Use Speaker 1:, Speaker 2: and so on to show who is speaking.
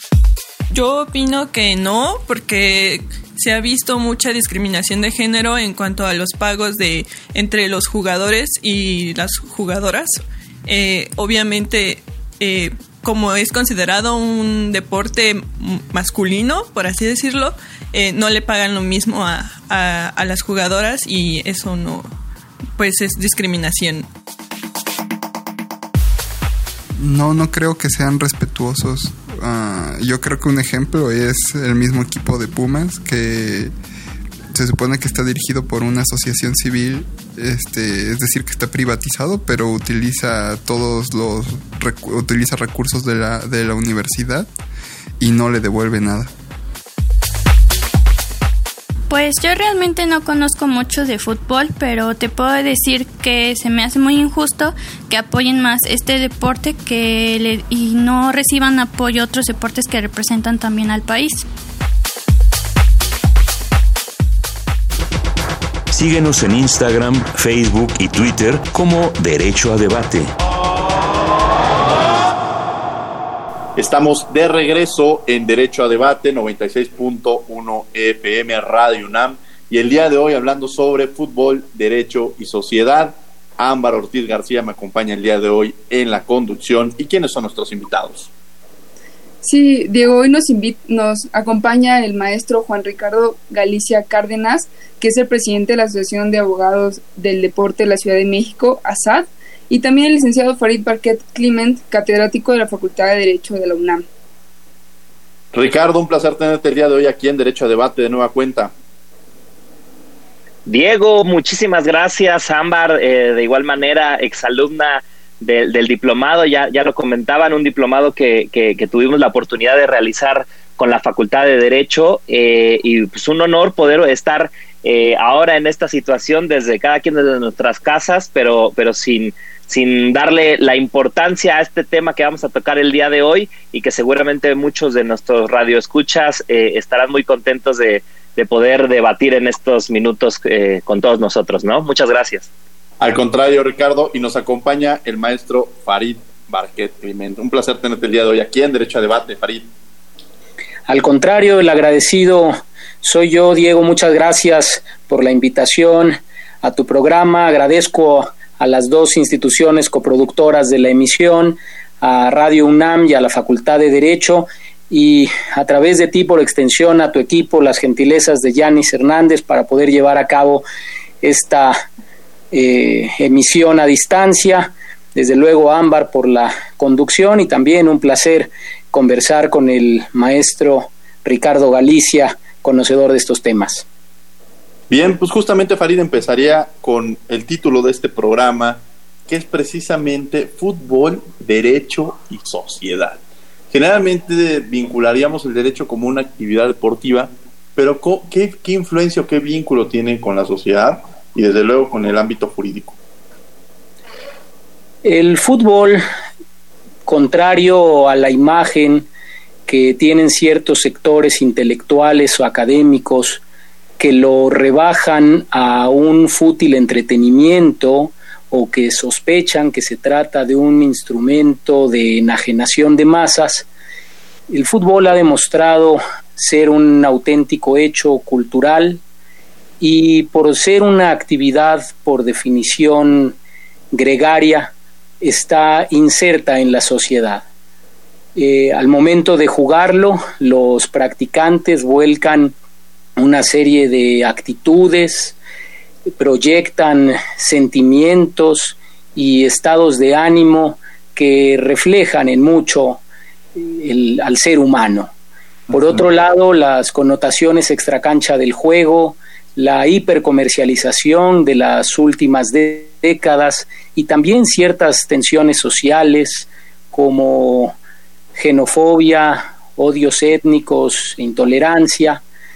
Speaker 1: Yo opino que no, porque se ha visto mucha discriminación de género en cuanto a los pagos de entre los jugadores y las jugadoras. Eh, obviamente, eh, como es considerado un deporte masculino, por así decirlo, eh, no le pagan lo mismo a, a las jugadoras y eso no, pues es discriminación.
Speaker 2: No, no creo que sean respetuosos ah, yo creo que un ejemplo es el mismo equipo de Pumas que se supone que está dirigido por una asociación civil, este, es decir, que está privatizado, pero utiliza todos los utiliza recursos de la, de la universidad y no le devuelve nada.
Speaker 3: Pues yo realmente no conozco mucho de fútbol, pero te puedo decir que se me hace muy injusto que apoyen más este deporte que y no reciban apoyo otros deportes que representan también al país.
Speaker 4: Síguenos en Instagram, Facebook y Twitter como Derecho a Debate.
Speaker 5: Estamos de regreso en Derecho a Debate 96.1 FM Radio UNAM y el día de hoy hablando sobre fútbol, derecho y sociedad. Ámbar Ortiz García me acompaña el día de hoy en la conducción. ¿Y quiénes son nuestros invitados?
Speaker 6: Sí, Diego, hoy nos, nos acompaña el maestro Juan Ricardo Galicia Cárdenas, que es el presidente de la Asociación de Abogados del Deporte de la Ciudad de México, ASAD, y también el licenciado Farid Barquet Clement, catedrático de la Facultad de Derecho de la UNAM.
Speaker 5: Ricardo, un placer tenerte el día de hoy aquí en Derecho a Debate de nueva cuenta.
Speaker 7: Diego, muchísimas gracias. Ámbar, eh, de igual manera, exalumna del diplomado, ya, ya lo comentaban, un diplomado que, que, tuvimos la oportunidad de realizar con la Facultad de Derecho eh, y pues un honor poder estar eh, ahora en esta situación desde cada quien desde nuestras casas, pero, pero sin, sin darle la importancia a este tema que vamos a tocar el día de hoy y que seguramente muchos de nuestros radioescuchas eh, estarán muy contentos de, poder debatir en estos minutos eh, con todos nosotros, ¿no? Muchas gracias.
Speaker 5: Al contrario, Ricardo, y nos acompaña el maestro Farid Barquet Clemente. Un placer tenerte el día de hoy aquí en Derecho a Debate, Farid.
Speaker 8: Al contrario, el agradecido soy yo, Diego. Muchas gracias por la invitación a tu programa. Agradezco a las dos instituciones coproductoras de la emisión, a Radio UNAM y a la Facultad de Derecho, y a través de ti, por extensión, a tu equipo, las gentilezas de Yanis Hernández para poder llevar a cabo esta eh, emisión a distancia. Desde luego, Ámbar por la conducción y también un placer conversar con el maestro Ricardo Galicia, conocedor de estos temas.
Speaker 5: Bien, pues justamente Farid empezaría con el título de este programa, que es precisamente Fútbol, Derecho y Sociedad. Generalmente vincularíamos el derecho como una actividad deportiva, pero ¿qué, qué influencia o qué vínculo tiene con la sociedad y desde luego con el ámbito jurídico?
Speaker 8: El fútbol, contrario a la imagen que tienen ciertos sectores intelectuales o académicos, que lo rebajan a un fútil entretenimiento o que sospechan que se trata de un instrumento de enajenación de masas, el fútbol ha demostrado ser un auténtico hecho cultural y por ser una actividad por definición gregaria, está inserta en la sociedad. Eh, al momento de jugarlo, los practicantes vuelcan una serie de actitudes, proyectan sentimientos y estados de ánimo que reflejan en mucho al ser humano. Por otro lado, las connotaciones extracancha del juego, la hipercomercialización de las últimas décadas y también ciertas tensiones sociales como xenofobia, odios étnicos, intolerancia,